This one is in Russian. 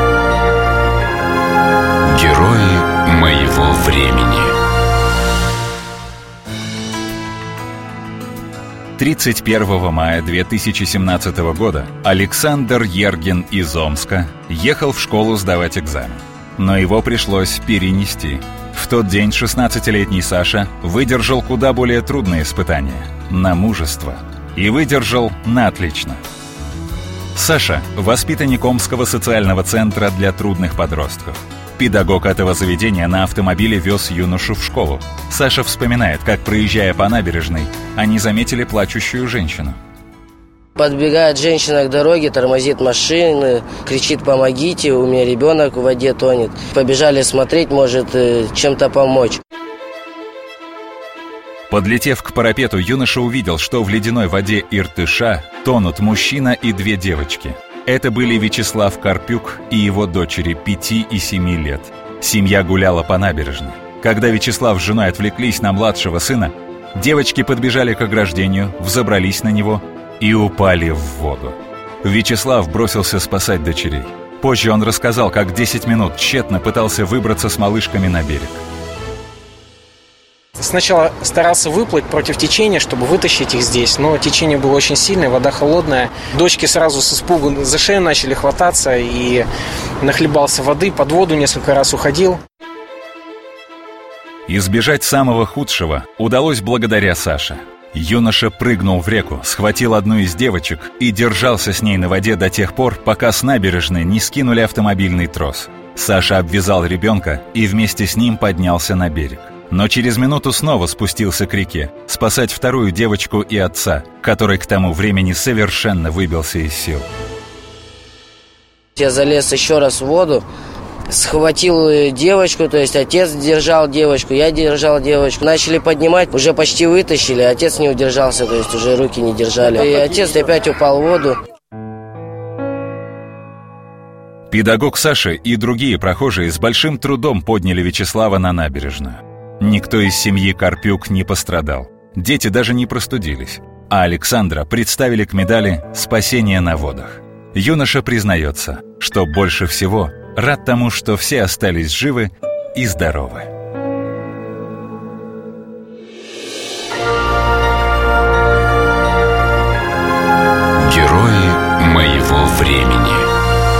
Герои моего времени 31 мая 2017 года Александр Ергин из Омска ехал в школу сдавать экзамен. Но его пришлось перенести. В тот день 16-летний Саша выдержал куда более трудные испытания – на мужество. И выдержал на отлично. Саша – воспитанник Омского социального центра для трудных подростков. Педагог этого заведения на автомобиле вез юношу в школу. Саша вспоминает, как, проезжая по набережной, они заметили плачущую женщину. Подбегает женщина к дороге, тормозит машины, кричит «помогите, у меня ребенок в воде тонет». Побежали смотреть, может э, чем-то помочь. Подлетев к парапету, юноша увидел, что в ледяной воде Иртыша тонут мужчина и две девочки. Это были Вячеслав Карпюк и его дочери 5 и 7 лет. Семья гуляла по набережной. Когда Вячеслав с женой отвлеклись на младшего сына, девочки подбежали к ограждению, взобрались на него и упали в воду. Вячеслав бросился спасать дочерей. Позже он рассказал, как 10 минут тщетно пытался выбраться с малышками на берег. Сначала старался выплыть против течения, чтобы вытащить их здесь, но течение было очень сильное, вода холодная. Дочки сразу с испугу за шею начали хвататься и нахлебался воды, под воду несколько раз уходил. Избежать самого худшего удалось благодаря Саше. Юноша прыгнул в реку, схватил одну из девочек и держался с ней на воде до тех пор, пока с набережной не скинули автомобильный трос. Саша обвязал ребенка и вместе с ним поднялся на берег. Но через минуту снова спустился к реке, спасать вторую девочку и отца, который к тому времени совершенно выбился из сил. Я залез еще раз в воду, схватил э, девочку, то есть отец держал девочку, я держал девочку. Начали поднимать, уже почти вытащили, отец не удержался, то есть уже руки не держали. И отец опять упал в воду. Педагог Саши и другие прохожие с большим трудом подняли Вячеслава на набережную. Никто из семьи Карпюк не пострадал. Дети даже не простудились. А Александра представили к медали «Спасение на водах». Юноша признается, что больше всего рад тому, что все остались живы и здоровы. Герои моего времени